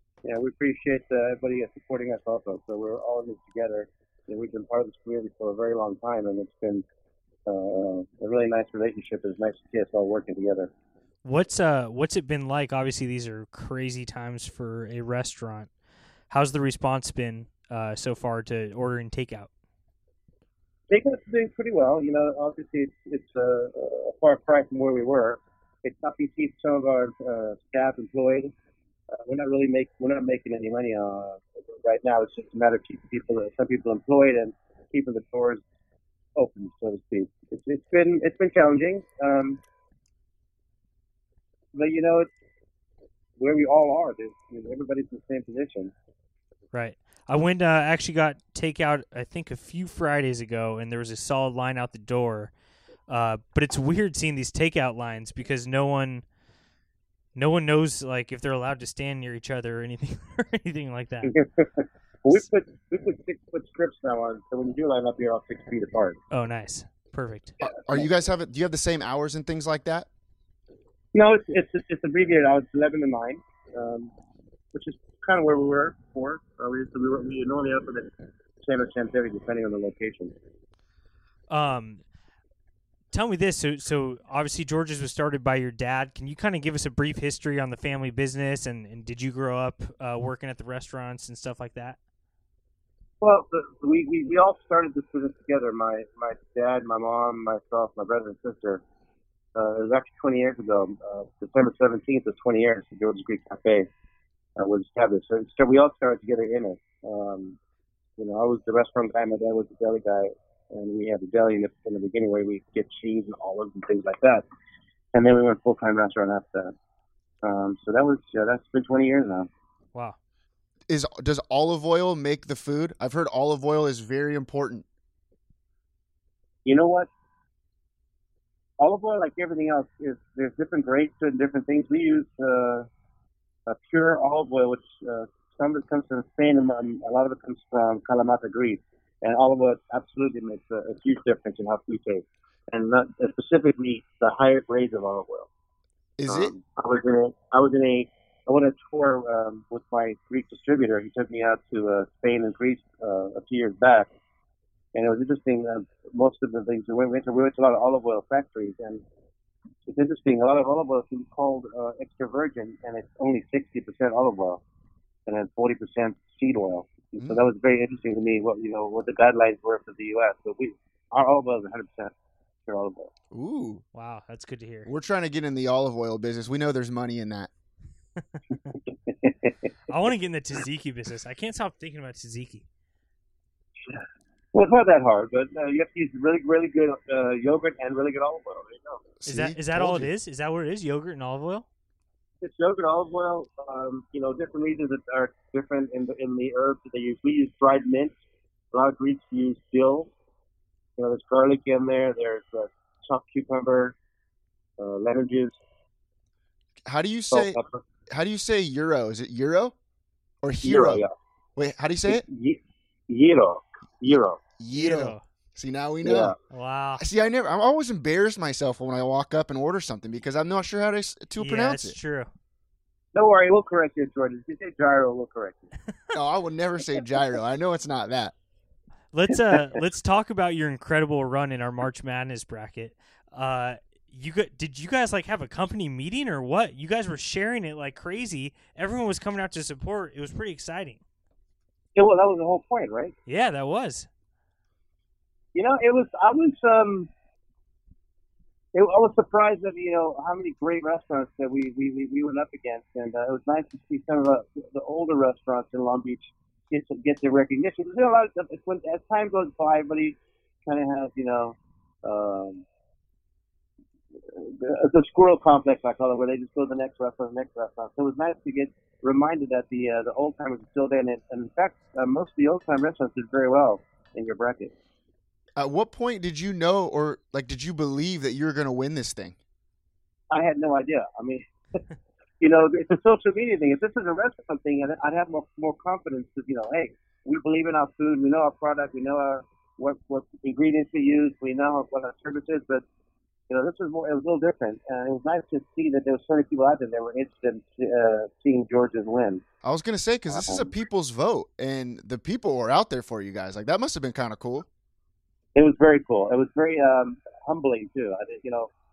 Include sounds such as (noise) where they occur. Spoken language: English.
Yeah, we appreciate uh, everybody that's supporting us also. So we're all in this together. And we've been part of this community for a very long time, and it's been uh, a really nice relationship. It's nice to see us all working together. What's uh what's it been like? Obviously, these are crazy times for a restaurant. How's the response been uh, so far to ordering takeout? Takeout's doing pretty well. You know, obviously it's, it's a, a far cry from where we were. It's up to keep some of our uh, staff employed. Uh, we're not really make we're not making any money uh, right now. It's just a matter of keeping people uh, some people employed and keeping the doors open, so to speak. It's, it's been it's been challenging, um, but you know it's where we all are. There's, you know, everybody's in the same position. Right. I went uh, actually got takeout. I think a few Fridays ago, and there was a solid line out the door. Uh, but it's weird seeing these takeout lines because no one, no one knows like if they're allowed to stand near each other or anything (laughs) or anything like Mm-hmm. that. we put we put six foot strips now on, so when you do line up, you're all six feet apart. Oh, nice, perfect. Are you guys have it? Do you have the same hours and things like that? No, it's it's it's abbreviated out. It's eleven to nine, um, which is kind of where we were before. Uh, we, we were we were normally open at ten or ten thirty, depending on the location. Um, tell me this. So, so obviously George's was started by your dad. Can you kind of give us a brief history on the family business and, and did you grow up uh, working at the restaurants and stuff like that? Well, the, we, we we all started this business together. My my dad, my mom, myself, my brother and sister. Uh, it was actually 20 years ago. Uh, December 17th was 20 years. The George's Greek Cafe uh, was established. So, so we all started together in it. Um, you know, I was the restaurant guy. My dad was the deli guy and we had the deli in the, in the beginning where we get cheese and olives and things like that. And then we went full time restaurant after that. Um, so that was yeah, that's been 20 years now. Wow. Is does olive oil make the food? I've heard olive oil is very important. You know what? Olive oil, like everything else, is there's different grades and different things. We use uh, a pure olive oil, which uh, some of it comes from Spain and um, a lot of it comes from Kalamata, Greece and all of it absolutely makes a, a, huge difference in how food tastes, and not, uh, specifically the higher grades of olive oil. Is um, it? I was in a, I was in a, I went on a tour um, with my Greek distributor. He took me out to uh, Spain and Greece uh, a few years back, and it was interesting. Uh, most of the things we went, we went to, we went to a lot of olive oil factories, and it's interesting. A lot of olive oil can be called uh, extra virgin, and it's only 60% olive oil, and then 40% seed oil. And Mm-hmm. so that was very interesting to me. What you know, what the guidelines were for the U.S. So we, our olive oil is 100 percent pure olive oil. (laughs) Ooh, Wow, that's good to hear. we're trying to get in the olive oil business. We know there's money in that. I want to get in the tzatziki business. I can't stop thinking about tzatziki. Well, it's not that hard, but uh, you have to use really, really good uh, yogurt and really good olive oil. There you go. Is See? that is that Told all it you. is? Is that what it is? Yogurt and olive oil? It's yogurt, olive oil. Um, you know, different regions that are different in the in the herbs that they use. We use dried mint. A lot of Greeks use dill. You know, there's garlic in there. There's uh, chopped cucumber, uh, lemon juice, How do you salt, say? pepper. How do you say euro? Is it euro or hero? yeah. Wait, how do you say it? Ye- Gyro. Gyro. Euro. See, now we know. Yeah. Wow. See, I never. I'm always embarrassed myself when I walk up and order something because I'm not sure how to s- to yeah, pronounce that's it. true. Don't worry, we'll correct you, Jordan. If you say gyro, we'll correct you. No, I would never say gyro. I know it's not that. (laughs) Let's uh let's talk about your incredible run in our March Madness bracket. Uh you got, did you guys like have a company meeting or what? You guys were sharing it like crazy. Everyone was coming out to support. It was pretty exciting. Yeah, well, that was the whole point, right? Yeah, that was. You know, it was. I was. Um, it, I was surprised at you know how many great restaurants that we we, we, we went up against, and uh, it was nice to see some of the, the older restaurants in Long Beach get some, get their recognition. There's been a lot of it's when as time goes by, everybody kind of has you know. Um, the, the squirrel complex, I call it, where they just go to the next restaurant, the next restaurant. So it was nice to get reminded that the uh, the old timers are still there, and, it, and in fact, uh, most of the old time restaurants did very well in your bracket. At what point did you know, or like, did you believe that you were going to win this thing? I had no idea. I mean, (laughs) you know, it's a social media thing. If this is a restaurant thing, I'd- I'd have more, more confidence of, you know, hey, we believe in our food. We know our product. We know our what what ingredients we use. We know what our service is. But you know, this was more. It was a little different, and it was nice to see that there were so many people out there that were interested in uh, seeing George's win. I was gonna say because this is a people's vote, and the people were out there for you guys. Like that must have been kind (laughs) of cool. It was very cool. It was very um, humbling too. I think you know,